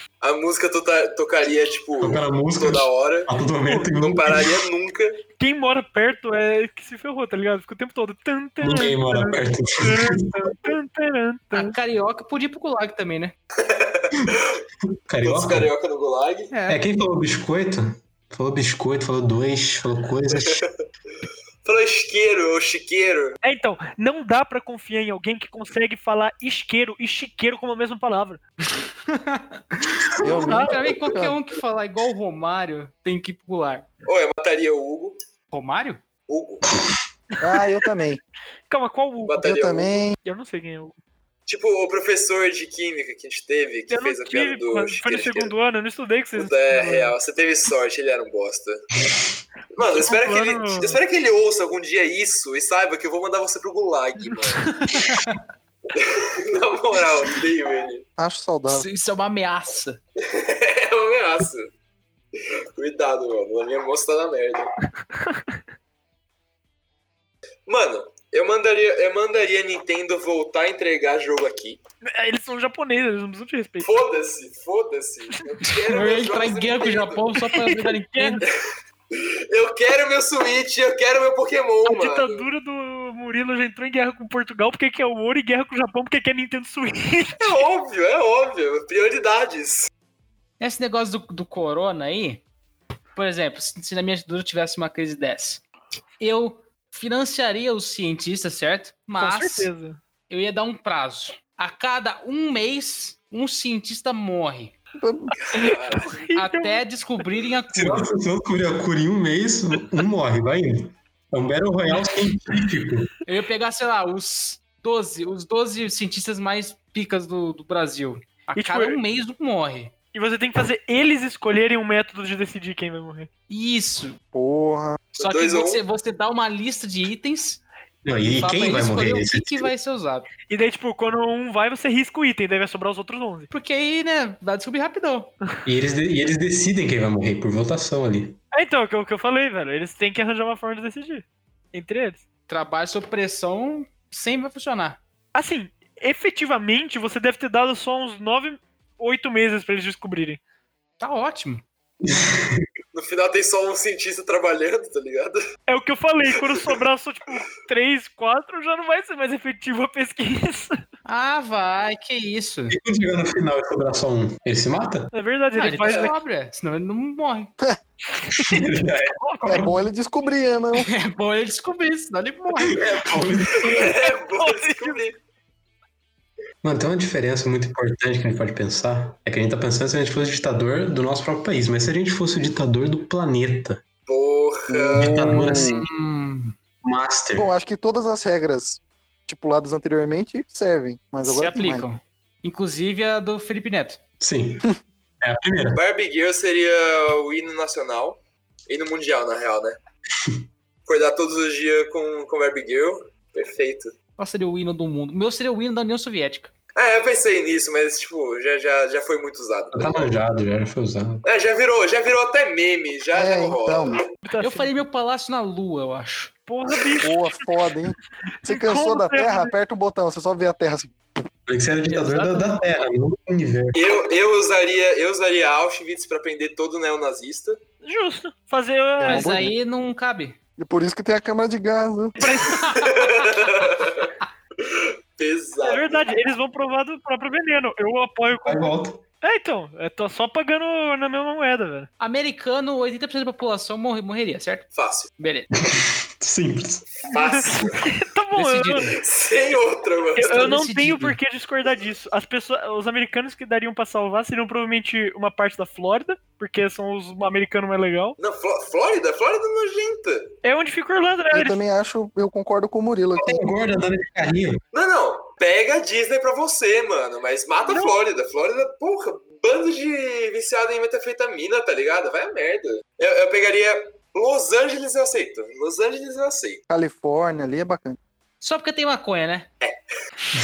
A música tota- tocaria, tipo, Tocar a música toda hora. a todo momento e Não não pararia nunca. Quem mora perto é que se ferrou, tá ligado? Fica o tempo todo. Tan, Uhum. taran, ninguém mora perto. taran, tan, taran, A tan. carioca podia ir pro gulag também, né? Todos os Carioca. carioca no gulag. É, quem falou biscoito? Falou biscoito, falou dois, falou coisas. Falou isqueiro, ô chiqueiro. É, então, não dá pra confiar em alguém que consegue falar isqueiro e chiqueiro como a mesma palavra. eu Não dá. Pra mim, qualquer um que falar igual o Romário tem que ir pro gulag. Ou eu mataria o Hugo. Romário? Hugo. Ah, eu também. Calma, qual o. Mataria Eu o Hugo. também. Eu não sei quem é o. Tipo, o professor de química que a gente teve, que Eu não fez a piada tive, do mano, foi chiqueiro, no chiqueiro. segundo ano, eu não estudei que vocês. Puta, é real. Você teve sorte, ele era um bosta. Mano, eu espero, que ele, Mano. eu espero que ele ouça algum dia isso e saiba que eu vou mandar você pro gulag, mano. Na moral, odeio ele. Acho saudável. Isso, isso é uma ameaça. É uma ameaça. Cuidado, mano. A minha moça tá na merda. Mano, eu mandaria, eu mandaria a Nintendo voltar a entregar jogo aqui. É, Eles são japoneses, eles não precisam te respeitar. Foda-se, foda-se. Eu quero Eu meus ia entrar jogos em da guerra com o Nintendo. Japão só pra ajudar é Nintendo. então, Eu quero meu Switch, eu quero meu Pokémon, É A mano. ditadura do Murilo já entrou em guerra com Portugal porque quer o ouro e guerra com o Japão porque quer Nintendo Switch. É óbvio, é óbvio. Prioridades. Nesse negócio do, do corona aí, por exemplo, se, se na minha dura tivesse uma crise dessa, eu financiaria os cientistas, certo? Com Mas certeza. eu ia dar um prazo. A cada um mês, um cientista morre. Até descobrirem a Se não, cura. se não cobrir a cura em um mês, um morre, vai indo. É um Battle Royale científico. Eu ia pegar, sei lá, os 12, os 12 cientistas mais picas do, do Brasil. A E, tipo, cada um mês um morre. E você tem que fazer eles escolherem um método de decidir quem vai morrer. Isso. Porra. Só que Dois a um. você, você dá uma lista de itens Não, e fala pra quem vai ele morrer escolher nesse O que, que vai ser usado. E daí, tipo, quando um vai, você risca o item, daí vai sobrar os outros 11. Porque aí, né, vai descobrir rapidão. E eles, de- e eles decidem quem vai morrer, por votação ali. É então, é o que eu falei, velho. Eles têm que arranjar uma forma de decidir. Entre eles. Trabalho sob pressão sempre vai funcionar. Assim, efetivamente, você deve ter dado só uns 9, 8 meses pra eles descobrirem. Tá ótimo. No final tem só um cientista trabalhando, tá ligado? É o que eu falei, quando sobrar só, tipo, 3, 4, já não vai ser mais efetivo a pesquisa. Ah, vai, que isso. E quando chegar no final e sobrar só um, ele se mata? É verdade, Ah, ele ele faz aqui. descobre, é, senão ele não morre. É bom ele descobrir, né? É bom ele descobrir, senão ele morre. É bom descobrir. Mano, tem uma diferença muito importante que a gente pode pensar. É que a gente tá pensando se a gente fosse ditador do nosso próprio país, mas se a gente fosse o ditador do planeta. Porra. Ditador assim, Hum, master. Bom, acho que todas as regras estipuladas anteriormente servem, mas se agora tem mais. aplicam. Inclusive a do Felipe Neto. Sim. É a primeira. Barbie Girl seria o hino nacional. Hino mundial, na real, né? Acordar todos os dias com, com Barbie Girl. Perfeito. Qual seria o hino do mundo? O meu seria o hino da União Soviética. Ah, eu pensei nisso, mas, tipo, já, já, já foi muito usado. Já tá manjado, já, já foi usado. É, já virou, já virou até meme, já, já É, rola. então, Tá Eu falei meu palácio na lua, eu acho. porra, bicho. boa, foda, hein? Você cansou Como da sempre. Terra? Aperta o botão, você só vê a Terra assim. Falei que você era ditador da, da Terra, não do universo. Eu, eu usaria, eu usaria Auschwitz pra prender todo neonazista. Justo. Fazer. Tá uh, Mas bom aí não cabe. E por isso que tem a câmara de gás, né? É Pesado. verdade, eles vão provar do próprio veneno. Eu apoio. Vai e volta. É, então. Eu tô só pagando na mesma moeda, velho. Americano, 80% da população morre- morreria, certo? Fácil. Beleza. Simples. Fácil. Tá bom, eu, Decidido. Sem outra, mano. eu- eu não decidido. tenho por que discordar disso. As pessoas, os americanos que dariam pra salvar seriam provavelmente uma parte da Flórida, porque são os americanos mais legal. Não, Fló- Flórida? Flórida nojenta. É onde fica Orlando, né? Eu Eles- também acho, eu concordo com o Murilo aqui. Tem gorda é andando de carrinho. Não, não. Pega a Disney pra você, mano. Mas mata a Flórida. Flórida, porra, bando de viciado em metafetamina, tá ligado? Vai a merda. Eu, eu pegaria Los Angeles, eu aceito. Los Angeles, eu aceito. Califórnia ali é bacana. Só porque tem maconha, né?